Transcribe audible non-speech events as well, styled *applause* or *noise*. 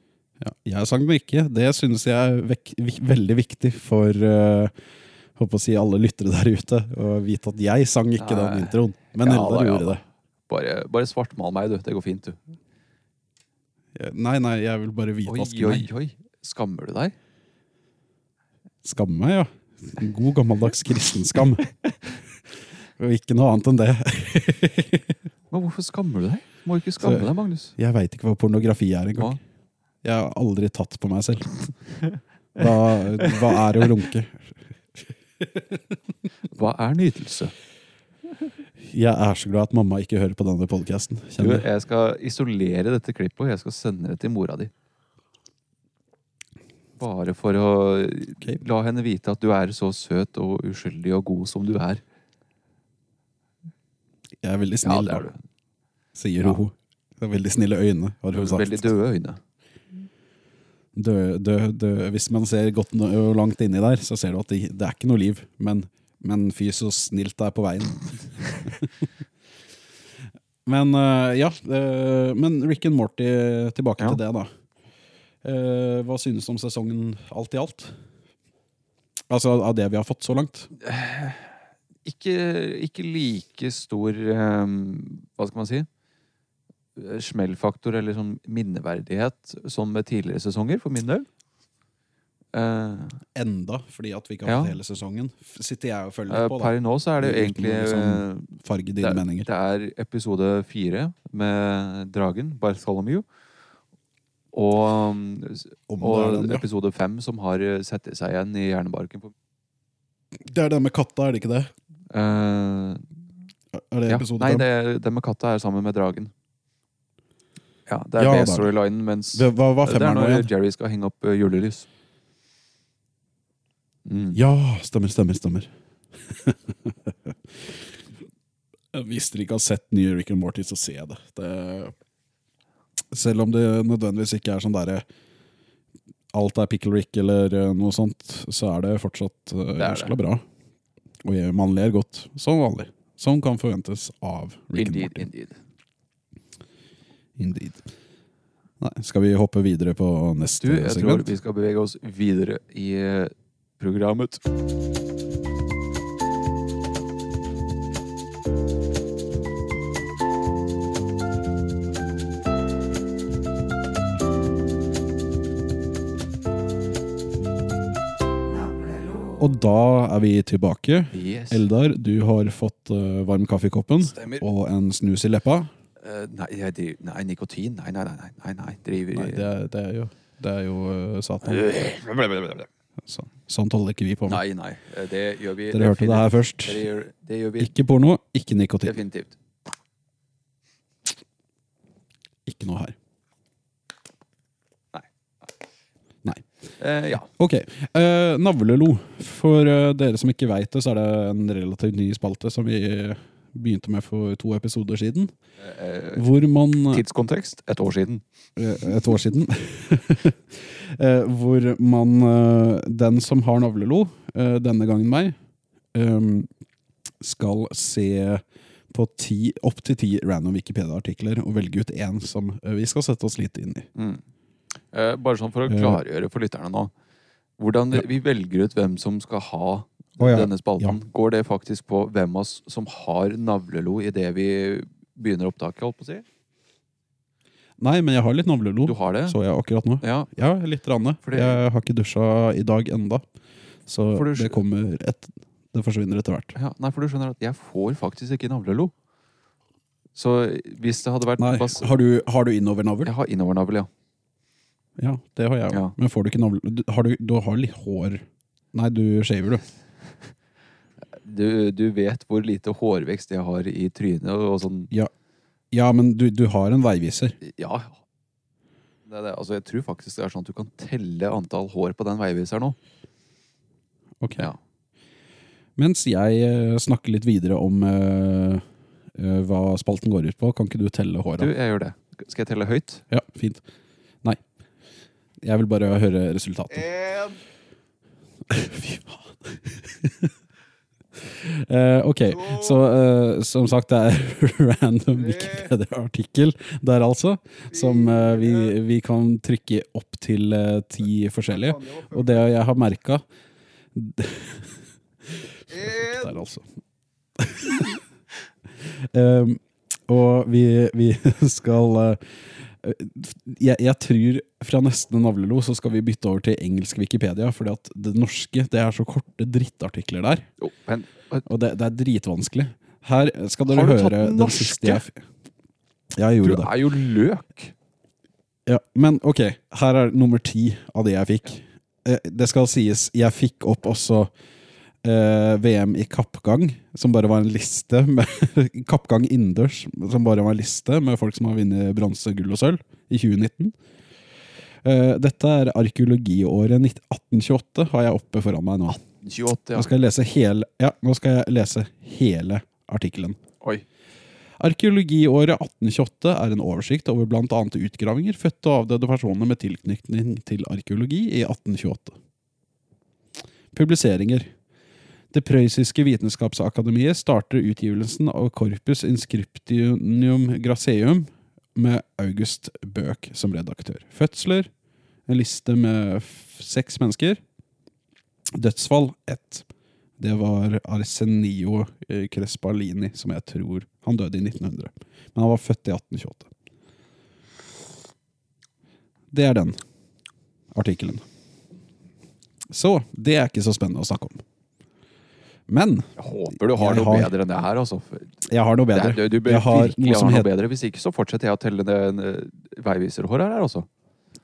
Ja, jeg sang den ikke. Det syns jeg er vek vi veldig viktig for eh, håper å si alle lyttere der ute å vite at jeg sang ikke Nei. den introen. Men Ja Eldar da, ja gjorde da. det. Bare, bare svartmal meg, du. Det går fint, du. Nei, nei, jeg vil bare Oi, hvitvaske oi, meg. oi. Skammer du deg? Skamme meg, ja. God gammeldags kristenskam. Og ikke noe annet enn det. Men hvorfor skammer du deg? Du må ikke skamme Så- deg, Magnus. Jeg veit ikke hva pornografi er engang. Hva? Jeg har aldri tatt på meg selv. Hva, hva er å runke? Hva er nytelse? Jeg er så glad at mamma ikke hører på denne podkasten. Du, jeg skal isolere dette klippet, og jeg skal sende det til mora di. Bare for å Ok. la henne vite at du er så søt og uskyldig og god som du er. Jeg er veldig snill, det er da, du. sier Ja. hun. Det er veldig snille øyne, har hun sagt. Veldig døde øyne. Dø- dø- dø- Hvis man ser godt no- og langt inni der, så ser du at det, det er ikke noe liv. Men, men fy så snilt det er på veien. *laughs* men eh, ja, eh, men Rick and Morty, tilbake Ja. til det, da. Eh, hva synes du om sesongen alt i alt? Altså av det vi har fått så langt? Ikke, ikke like stor eh, Hva skal man si? Smellfaktor eller sånn minneverdighet som med tidligere sesonger, for min del. Eh, Enda, fordi at vi ikke har Ja. fått hele sesongen. F- Sitter jeg og følger eh, litt på, da. per nå så er det jo Uten egentlig liksom- eh, Farge Det dine er- meninger. Det er episode fire med dragen, Bartholomew. Og, um, s- Om det, er og den, ja. episode fem som har eh, sett seg igjen i hjernebarken. på- det er den med katta, er det ikke det? Eh, Er det ja. episode Nei, fem? det, den med katta er sammen med dragen. Ja, det er ja, Ja, det er det. storylinen, mens Det- Hva var det er femmeren nå når igjen? Jerry skal henge opp eh, julelys. Mm. Ja, stemmer, stemmer, *laughs* stemmer. Hvis dere ikke har sett nye Rick and Morty, så se det. det. Selv om det nødvendigvis ikke er sånn derre Alt er Pickle Rick eller eh, noe sånt, så er det fortsatt uh, det. jævla bra. Og jeg- man ler godt, som vanlig. Som kan forventes av Rick Indeed, and Morty. indeed. Indeed. Nei, skal vi hoppe videre på neste Du, jeg tror segment? vi skal bevege oss videre i eh, programmet. Og da er vi tilbake. Yes. Eldar, du har fått eh, varm kaffe i koppen Stemmer. og en snus i leppa. Eh, nei, jeg driver, nei, nikotin? Nei, nei, nei. nei, nei, nei driver Nei, det er, det er jo, det er jo eh, satan. Så, sånt holder ikke vi på med. Nei, nei. eh, Det gjør vi. Dere hørte det her først. Dere gjør, det gjør vi Ikke porno, ikke nikotin. definitivt. Ikke noe her. Nei. Nei. Eh, ja. Ok, eh, Navlelo. For eh, dere som ikke veit det, så er det en relativt ny spalte som vi begynte med for to episoder siden. Eh, Hvor man tidskontekst et år siden. eh, Et år siden. *laughs* eh, hvor man eh, Den som har navlelo, eh, denne gangen meg, eh, skal se på ti, opp til ti random Wikipedia-artikler og velge ut én som eh, vi skal sette oss litt inn i. Mm. Eh, bare sånn for å Eh. klargjøre for lytterne nå. Hvordan vi velger ut hvem som skal ha Å, ja. denne spalten. Ja. Går det faktisk på hvem av oss som har navlelo idet vi begynner opptaket? holdt på å si? Nei, men jeg har litt Du navlelo, har det? så jeg akkurat nå. Ja. Ja, litt. Ranne. Fordi- Jeg har ikke dusja i dag enda Så For du- det kommer et, Det forsvinner etter hvert. ja. Nei, for du skjønner at jeg får faktisk ikke navlelo. Så hvis det hadde vært Nei, bas- Har du, har du innovernavl? Jeg har innovernavl, ja. Ja, det har jeg òg. Ja. Men får du ikke navle... Du, har du, du har litt hår Nei, du shaver, du. Du, du vet hvor lite hårvekst jeg har i trynet og sånn. Ja, men du, du har en veiviser. Ja. Det er det. Altså, jeg tror faktisk det er sånn at du kan telle antall hår på den veiviseren nå. Ok. Ja. Mens jeg eh, snakker litt videre om eh, eh, hva spalten går ut på, kan ikke du telle Du, håra? jeg gjør det. Skal jeg telle høyt? Ja, fint. Nei. Jeg vil bare høre resultatet. *laughs* Én, Fy faen. *laughs* Eh, ok, så eh, som sagt, det er *laughs* random Wikipedia-artikkel der, altså. Som eh, vi, vi kan trykke opp til eh, ti forskjellige. Og det jeg har merka Der, altså. *laughs* Em, og vi, vi *laughs* skal eh, jeg, jeg tror fra neste navlelo så skal vi bytte over til engelsk Wikipedia, fordi at det norske det er så korte drittartikler der. Jo, men øh, Og det, det er dritvanskelig. Her skal dere Har du høre tatt den norske? siste jeg f- Ja, jeg du gjorde det. er jo løk! Ja, men ok, her er nummer ti av det jeg fikk. Eh, Det skal sies, jeg fikk opp også eh, VM i kappgang, som bare var en liste med *laughs* Kappgang innendørs, som bare var en liste med folk som har vunnet bronse, gull og sølv i 2019. Eh, dette er arkeologiåret 19- 1828, har jeg oppe foran meg nå. 28, Nå ja. skal jeg lese hele, ja, nå skal jeg lese hele artikkelen. Oi. Arkeologiåret 1828 er en oversikt over bl.a. utgravinger, fødte og avdøde personer med tilknytning til arkeologi i 1828. Publiseringer Det prøyssiske vitenskapsakademiet starter utgivelsen av Corpus Inscriptionum Graceum med August Bøk som redaktør. Fødsler en liste med f- seks mennesker. Dødsfall ett. Det var Arsenio eh, Crespalini, som jeg tror Han døde i 1900. Men han var født i 1828. Det er den artikkelen. Så det er ikke så spennende å snakke om. Men Jeg håper du har Jeg noe har- bedre enn det her, altså. jeg har noe Det bedre. er, du bør jeg har virkelig noe ha som noe heter bedre. Hvis ikke, så fortsetter jeg å telle ned eh, veiviserhår her, altså.